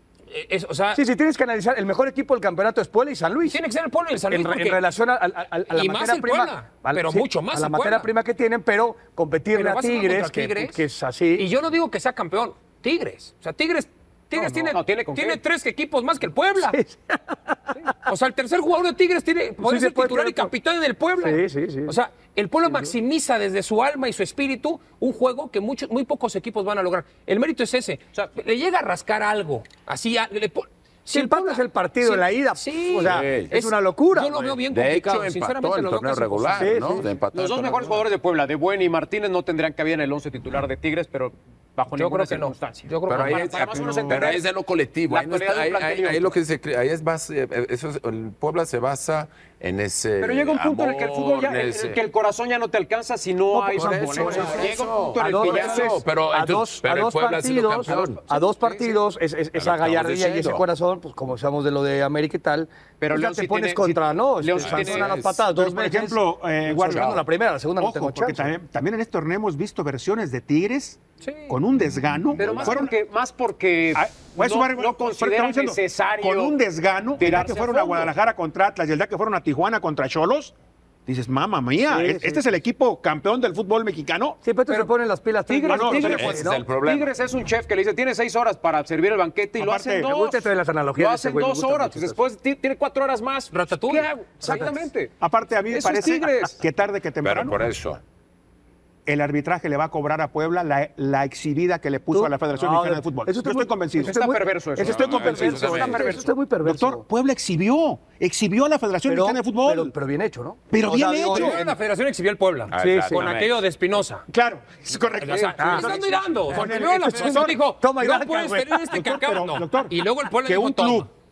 eh, es- o sea, Sí, sí, tienes que analizar. El mejor equipo del campeonato es Puebla y San Luis. tiene que ser el Puebla y el San Luis En, re- en porque- relación a, a- a- a la Y más materia el prima. Puebla, al- pero mucho más A la el materia Puebla. prima que tienen, pero competirle Pero a vas a jugar Tigres, contra que- Tigres, Que, es así. Y yo no digo que sea campeón, Tigres. O sea, Tigres, Tigres tiene, no, tiene tiene, con qué. tres equipos más que el Puebla. Sí, sí. O sea, el tercer jugador de Tigres tiene, puede sí, ser puede titular tener y capitán en el Puebla. Sí, sí, sí. O sea, el Puebla maximiza desde su alma y su espíritu un juego que muchos, muy pocos equipos van a lograr. El mérito es ese. O sea, le llega a rascar algo. Así, a- le po- Si empatas el partido sí, en la ida, sí. o sea, Sí. es, una locura. Yo lo veo bien De complicado, hecho, empató sinceramente el lo veo torneo casi regular, imposible. ¿no? De empató Los el dos torneo mejores jugadores de Puebla, De Buen y Martínez, no tendrían cabida en el 11 titular de Tigres, pero bajo Yo ninguna creo que no. circunstancia. Yo creo Pero que ahí, no. es, para más o menos pero entender ahí es de lo colectivo. la Ahí, no está- actualidad de un ahí- ahí- plantel ahí lo que se cre- ahí es más, eh, eso es- el Puebla se basa en ese. Pero llega un punto en el que el fútbol ya, amor, en ese- el que el corazón ya no te alcanza si no, No, hay por fútbol. eso, O sea, por Llega eso. un punto en A el dos que ya veces, haces- No, pero a entonces- dos, pero a el dos Puebla ha sido partidos, campeón. a dos Sí, sí. partidos, es, es- lo esa estamos gallardía y ese diciendo. corazón, pues como sabemos de lo de América y tal, Pero pues ya León te sí pones tiene- contra, sí- ¿no? León Este, sí Sansón tiene- a las patadas, pero, dos por veces, ejemplo, eh, sobre Guardiola- todo la primera, la segunda no Ojo, tengo porque chance. también, también en estos torneo hemos visto versiones de Tigres Sí. con un desgano. Pero más Fueron- porque, más porque Ah, pues, no, bueno, no bueno, consideran estamos diciendo, necesario. Con un desgano, el día tirarse que a fueron a fondo. Guadalajara contra Atlas y el día que fueron a Tijuana contra Cholos, dices, mamá mía, Sí, e- sí. este es el equipo campeón del fútbol mexicano. Sí, pero esto se ponen las pilas. tres Tigres, Ah, no, veces, Tigres, pero ese ¿no? es el problema. Tigres es un chef que le dice, tiene seis horas para servir el banquete y Aparte, lo me hacen dos. gusta esto de las analogías Lo de ese hacen güey, me dos gustan horas, mucho pues después ti- tiene cuatro horas más. Ratatouille. ¿Qué hago? Exactamente. Aparte, a mí me Eso es parece Tigres. que tarde que Pero temprano por eso. el arbitraje le va a cobrar a Puebla la, la exhibida que le puso a la Federación No, Mexicana de Fútbol. eso Yo estoy muy- convencido. eso Está perverso eso. Eso está No, muy no, eso perverso. está Eso perverso. está muy perverso. Doctor, Puebla exhibió, exhibió a la Federación pero, Mexicana de Fútbol. pero- pero bien hecho, ¿no? Pero bien hecho. digo, Primero la federación exhibió el Puebla. Ah, Sí, sí. exactamente. Con aquello de Espinosa. claro, es correcto. O sea, Ah. están mirando. Con Porque el- luego la el federación doctor, dijo, toma y no daca, puedes güey". tener este Doctor, cacao. pero, No. doctor, y luego el pueblo que dijo, un "Toma". club